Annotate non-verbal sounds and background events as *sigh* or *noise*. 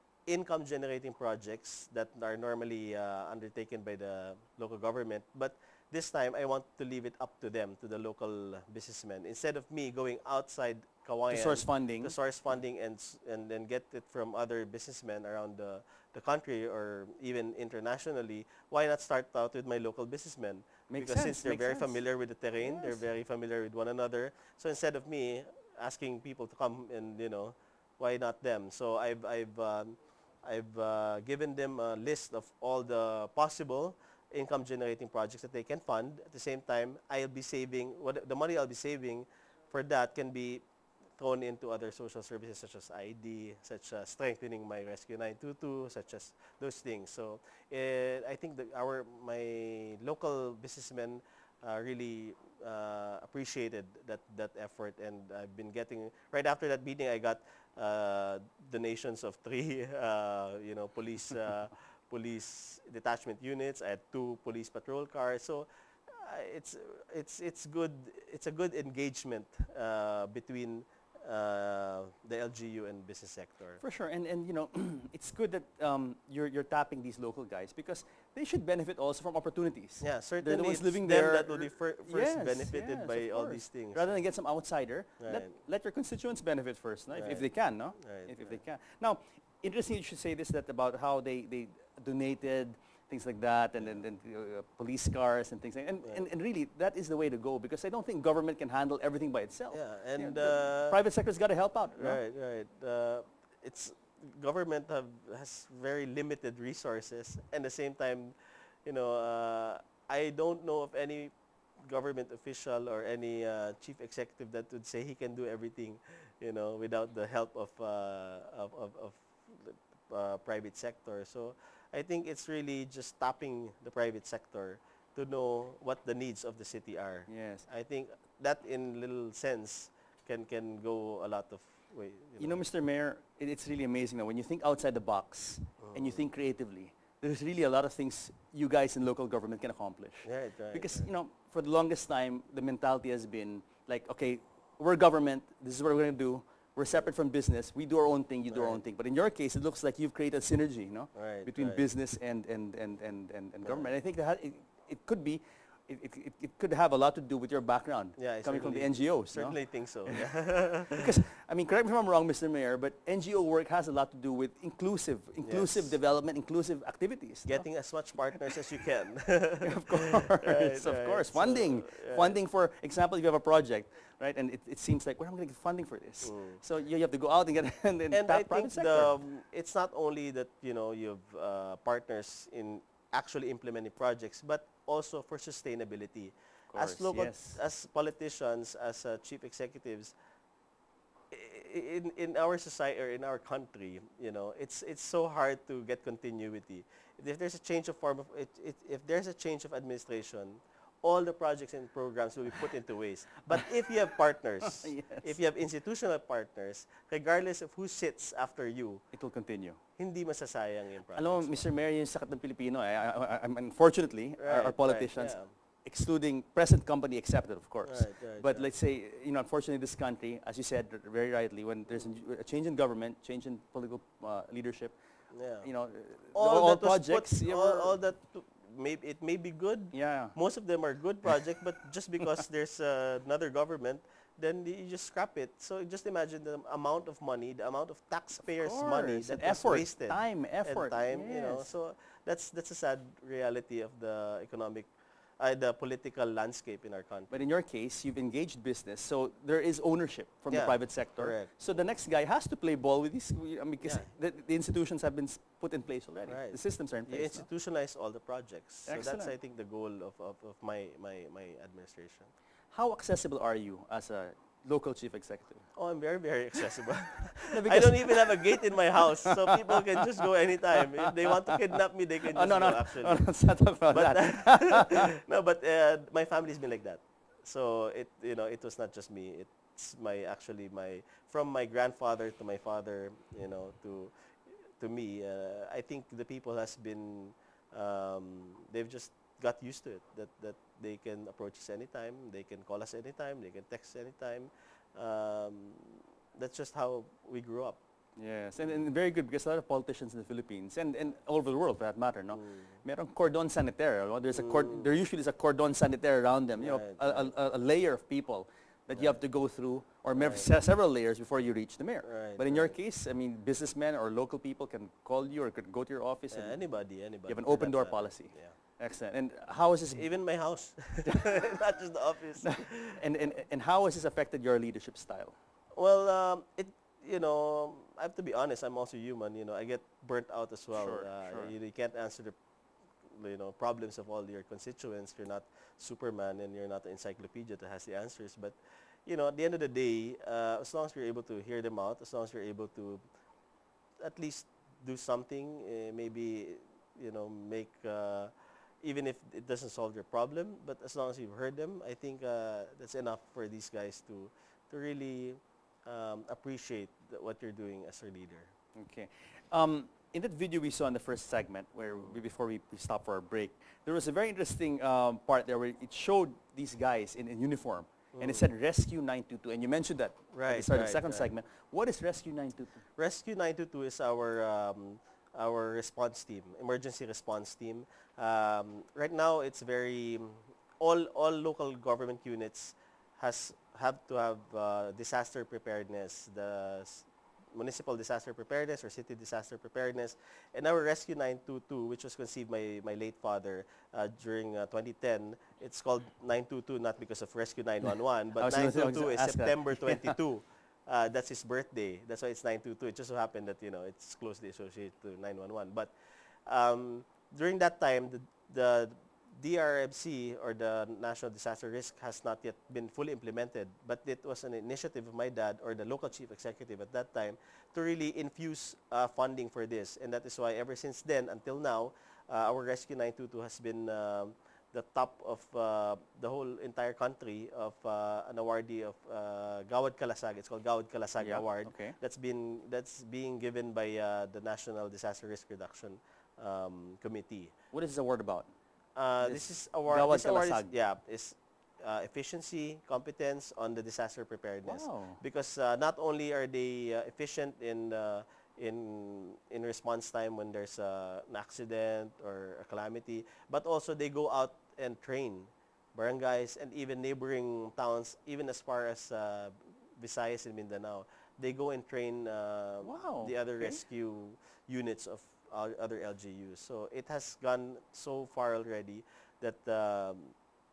income generating projects that are normally uh, undertaken by the local government but this time I want to leave it up to them to the local businessmen. Instead of me going outside Cauayan To source funding. to source funding and and then get it from other businessmen around the the country or even internationally why not start out with my local businessmen? Makes because sense, since they're very sense. familiar with the terrain they're very familiar with one another. So instead of me asking people to come and you know why not them? So I've I've um, I've uh, given them a list of all the possible income generating projects that they can fund. At the same time, I'll be saving, what the money I'll be saving for that can be thrown into other social services such as ID, such as strengthening my Rescue 922, such as those things. So eh, I think that our my local businessmen uh, really uh, appreciated that that effort, and I've been getting right after that meeting, I got uh, donations of three, *laughs* uh, you know, police uh, *laughs* police detachment units. I had two police patrol cars, so. Uh, it's it's it's good. It's a good engagement uh, between uh, the LGU and business sector. For sure, and and you know, *clears throat* it's good that um, you're you're tapping these local guys because they should benefit also from opportunities. Yeah, certainly. They're the ones living there. that will be fir- first Yes, benefited yes, by all these things. Rather than get some outsider, let, Right. let your constituents benefit first, no? if, if they can, no? Right, If, if they can. Now, interesting you should say this that about how they, they donated things like that and then, then uh, police cars and things like and, Right. and, and really that is the way to go because I don't think government can handle everything by itself. Yeah, You know, and uh, private sector's got to help out. Right, right. Uh, it's government have has very limited resources, and at the same time, you know, uh, I don't know of any government official or any uh, chief executive that would say he can do everything, you know, without the help of uh, of, of, of uh, private sector. So I think it's really just tapping the private sector to know what the needs of the city are. Yes. I think that in little sense can can go a lot of way. You know, Mr. Mayor, it, it's really amazing that when you think outside the box and you mm. think creatively, there's really a lot of things you guys in local government can accomplish. Right, right. Because, right. you know, for the longest time, the mentality has been like, okay, we're government, this is what we're going to do. We're separate from business. We do our own thing, you do our own thing. But in your case, it looks like you've created a synergy, you know, Right, between right. business and, and, and, and, and, and government. I think that it, it could be, it, it, it- could have a lot to do with your background yeah, coming from the certainly- NGOs. no? Certainly think so. Yeah. *laughs* because I mean, correct me if I'm wrong, Mr. Mayor, but NGO work has a lot to do with inclusive, inclusive Yes. development, inclusive activities. no? Getting as much partners as you can. *laughs* of course, *laughs* of right. course, So, funding, yeah. funding for example, if you have a project, right, and it, it seems like where am I going to get funding for this? So you, you have to go out and get and, then and tap I private think the, it's not only that you know you've uh, partners in actually implementing projects, but also for sustainability. course, as local, yes. as politicians, as uh, chief executives, in in our society or in our country, you know, it's it's so hard to get continuity. If there's a change of form of it, it, if there's a change of administration, all the projects and programs will be put into waste. But if you have partners, *laughs* Yes. if you have institutional partners, regardless of who sits after you, it will continue. hindi masasayang yung project. Alam mo, Mr. Mayor, yung sakat ng Pilipino, eh, I, I, I'm unfortunately, our, our politicians, excluding present company accepted, of course. Right, right, but right. let's say, you know, unfortunately, this country, as you said very rightly, when there's a, change in government, change in political uh, leadership, Yeah. you know, all, all, projects, put, yeah, all, all that may, it may be good. yeah, Most of them are good projects, but just *laughs* because there's uh, another government, then you just scrap it. So just imagine the amount of money, the amount of taxpayers' money course, that and was wasted. time, effort, and time, you know. So that's that's a sad reality of the economic, uh, the political landscape in our country. But in your case, you've engaged business, so there is ownership from the private sector. correct. So the next guy has to play ball with these, I mean, because Yeah. the, the institutions have been put in place already. Right. The systems are in You place. no? institutionalize all the projects. So that's, I think, the goal of, of, of my, my, my administration. How accessible are you as a local chief executive? Oh, I'm very, very accessible. *laughs* *laughs* No, I don't even have a gate in my house, so people can just go anytime. If they want to kidnap me, they can Oh, just no, no, go, actually. no, let's not talk about But that. *laughs* no, but uh, my family's been like that. So it, you know, it was not just me. It's my actually my from my grandfather to my father, you know, to to me. Uh, I think the people has been um, they've just got used to it. That that they can approach us anytime, they can call us anytime, they can text anytime. Um, that's just how we grew up. Yes, and, and very good because a lot of politicians in the Philippines and, and all over the world for that matter, no? Mm. Merong cordon sanitaire. no? There's a cord, there usually is a cordon sanitaire around them. You know, Right, a, a, a layer of people that you have to go through, or Right. several layers before you reach the mayor. Right, but in your case, I mean, businessmen or local people can call you or could go to your office. Yeah, and anybody, anybody. you have an open door policy. Yeah. Excellent. And how has this *laughs* Even my house, *laughs* *laughs* not just the office. and, and, and how has this affected your leadership style? Well, um, it you know I have to be honest. I'm also human. You know, I get burnt out as well. Sure, uh, sure. You, you can't answer the you know problems of all your constituents. You're not Superman, and you're not an encyclopedia that has the answers. But you know, at the end of the day, uh, as long as you're able to hear them out, as long as you're able to at least do something, uh, maybe you know make uh, even if it doesn't solve your problem. But as long as you've heard them, I think uh, that's enough for these guys to to really um, appreciate what you're doing as a leader. Okay. Um, in that video we saw in the first segment, where we, before we, we stopped for a break, there was a very interesting um, part there where it showed these guys in, in uniform, and it said Rescue 922, and you mentioned that at the Right, start right, the second right. segment. What is Rescue 922? Rescue 922 is our um, our response team, emergency response team. Um, right now, it's very all all local government units has have to have uh, disaster preparedness, the municipal disaster preparedness or city disaster preparedness, and our Rescue 922, which was conceived by my late father uh, during uh, 2010. It's called 922 not because of Rescue 911, but *laughs* was gonna say- I was 922 is ask that. September *laughs* 22. Uh, that's his birthday. That's why it's 922. It just so happened that, you know, it's closely associated to 911. But um, during that time, the, the DRMC or the National Disaster Risk has not yet been fully implemented, but it was an initiative of my dad or the local chief executive at that time to really infuse uh, funding for this. And that is why ever since then until now, uh, our Rescue 922 has been um, the top of uh, the whole entire country of uh, an awardee of uh, Gawad Kalasag. It's called Gawad Kalasag Yeah, Award. okay. That's been that's being given by uh, the National Disaster Risk Reduction um, Committee. What is this award about? Uh, This this is award. Gawad this award is, yeah, is uh, efficiency, competence on the disaster preparedness. Wow. Because uh, not only are they uh, efficient in uh, in in response time when there's uh, an accident or a calamity, but also they go out and train barangays and even neighboring towns, even as far as uh, Visayas and Mindanao. They go and train Wow, the other okay. rescue units of uh, other LGUs. So it has gone so far already that um,